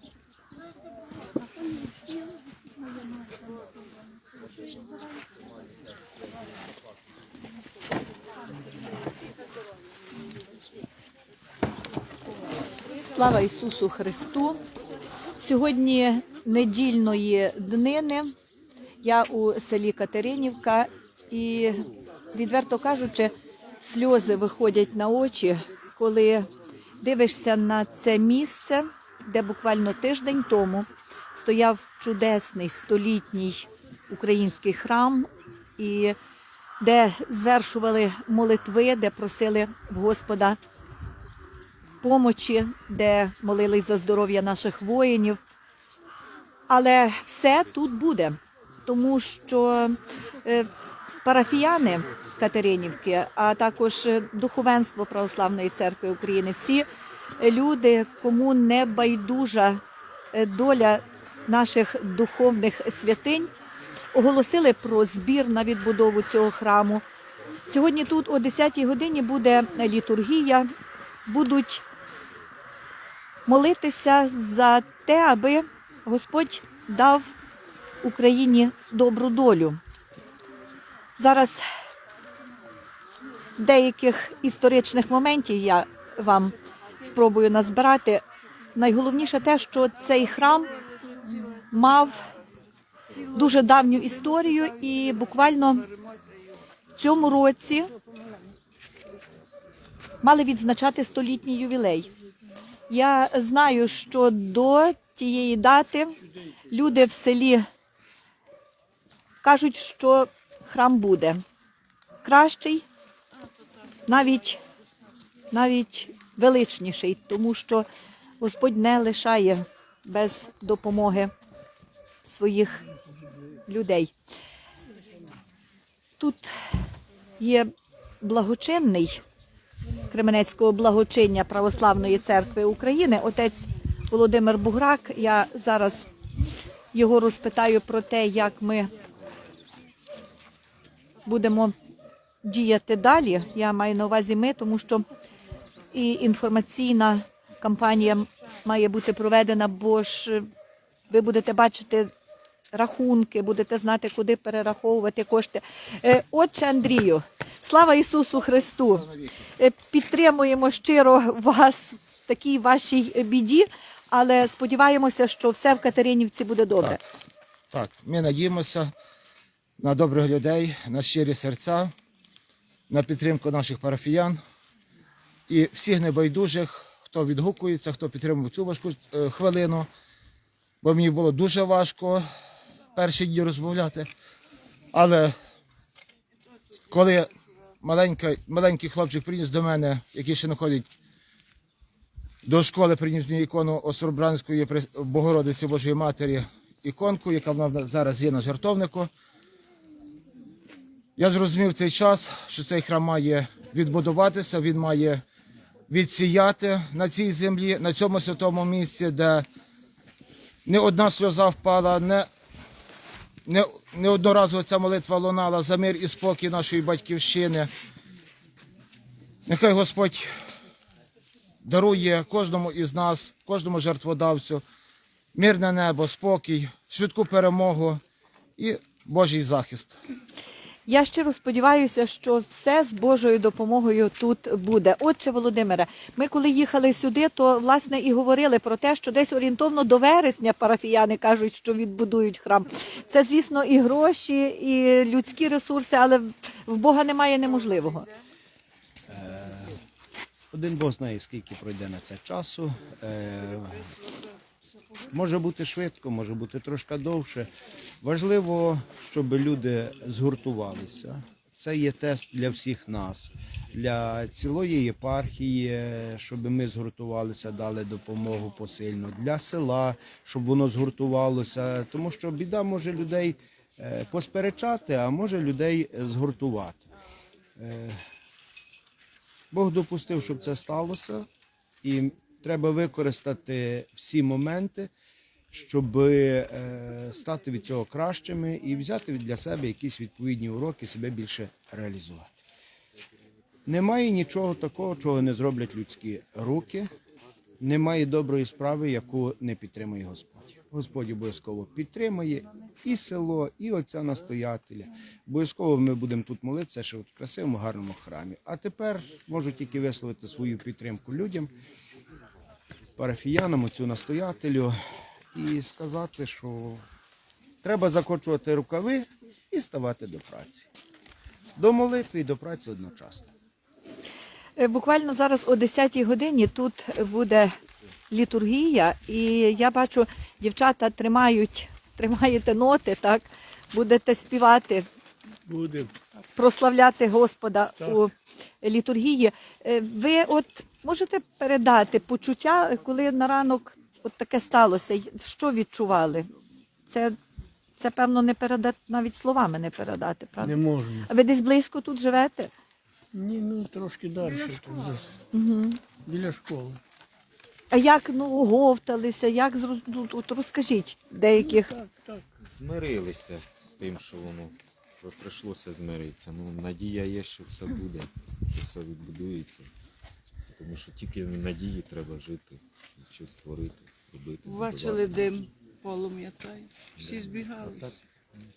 Моя мама. Слава Ісусу Христу! Сьогодні недільної днини. Я у селі Катеринівка і, відверто кажучи, сльози виходять на очі, коли дивишся на це місце, де буквально тиждень тому стояв чудесний столітній український храм, і де звершували молитви, де просили Господа помочі, де молились за здоров'я наших воїнів. Але все тут буде, тому що е, парафіяни Катеринівки, а також духовенство Православної церкви України, всі люди, кому не байдужа е, доля наших духовних святинь, оголосили про збір на відбудову цього храму. Сьогодні тут о 10-й годині буде літургія, будуть молитися за те, аби Господь дав Україні добру долю. Зараз деяких історичних моментів я вам спробую назбирати. Найголовніше те, що цей храм мав дуже давню історію, і буквально в цьому році мали відзначати столітній ювілей. Я знаю, що до тієї дати люди в селі кажуть, що храм буде кращий, навіть, навіть величніший, тому що Господь не лишає без допомоги своїх людей. Тут є благочинний Кременецького благочиння Православної церкви України, отець Володимир Буграк. Я зараз його розпитаю про те, як ми будемо діяти далі. Я маю на увазі ми, тому що і інформаційна кампанія має бути проведена, бо ж ви будете бачити рахунки, будете знати, куди перераховувати кошти. Е, Отче Андрію, слава Ісусу Христу! Е, Підтримуємо щиро вас в такій вашій біді, але сподіваємося, що все в Катеринівці буде добре. Так, ми надіємося на добрих людей, на щирі серця, на підтримку наших парафіян і всіх небайдужих, хто відгукується, хто підтримував цю важку е, хвилину. Бо мені було дуже важко перші дні розмовляти. Але коли маленький, маленький хлопчик приніс до мене, який ще не ходить до школи, приніс мені ікону Остробранської Прес- Богородиці Божої Матері, іконку, яка в нас зараз є на жертовнику. Я зрозумів цей час, що цей храм має відбудуватися, він має відсіяти на цій землі, на цьому святому місці, де не одна сльоза впала, не, не, не одноразово ця молитва лунала за мир і спокій нашої батьківщини. Нехай Господь дарує кожному із нас, кожному жертводавцю мирне небо, спокій, швидку перемогу і Божий захист. Я щиро сподіваюся, що все з Божою допомогою тут буде. Отче Володимире, ми коли їхали сюди, то власне і говорили про те, що десь орієнтовно до вересня парафіяни кажуть, що відбудують храм. Це, звісно, і гроші, і людські ресурси, але в Бога немає неможливого. Один Бог знає, скільки пройде на це часу. Може бути швидко, може бути трошки довше. Важливо, щоб люди згуртувалися. Це є тест для всіх нас, для цілої єпархії, щоб ми згуртувалися, дали допомогу посильну, для села, щоб воно згуртувалося. Тому що біда може людей е, посперечати, а може людей згуртувати. Е, Бог допустив, щоб це сталося, і треба використати всі моменти, щоб е, стати від цього кращими і взяти для себе якісь відповідні уроки, себе більше реалізувати. Немає нічого такого, чого не зроблять людські руки. Немає доброї справи, яку не підтримує Господь. Господь обов'язково підтримує і село, і отця настоятеля. Обов'язково ми будемо тут молитися, що в красивому, гарному храмі. А тепер можу тільки висловити свою підтримку людям, парафіянам, отцю настоятелю і сказати, що треба закочувати рукави і ставати до праці. До молитви і до праці одночасно. Е, Буквально зараз о 10-й годині тут буде літургія, і я бачу, дівчата тримають, тримаєте ноти, так? Будете співати, Буде. прославляти Господа Так. у літургії. Е, Ви от можете передати почуття, коли на ранок от таке сталося? Що відчували? Це, це певно, не передати, навіть словами не передати, правда? Не можна. А ви десь близько тут живете? Ні, ну трошки далі. тут, десь, Угу. Біля школи. А як ну оговталися, як ну, от розкажіть деяких. Так, так. Змирилися з тим, що воно що прийшлося змиритися. Ну, надія є, що все буде, що все відбудується. Тому що тільки в надії треба жити, і щось творити, робити. Бачили дим, полум'я та всі збігалися.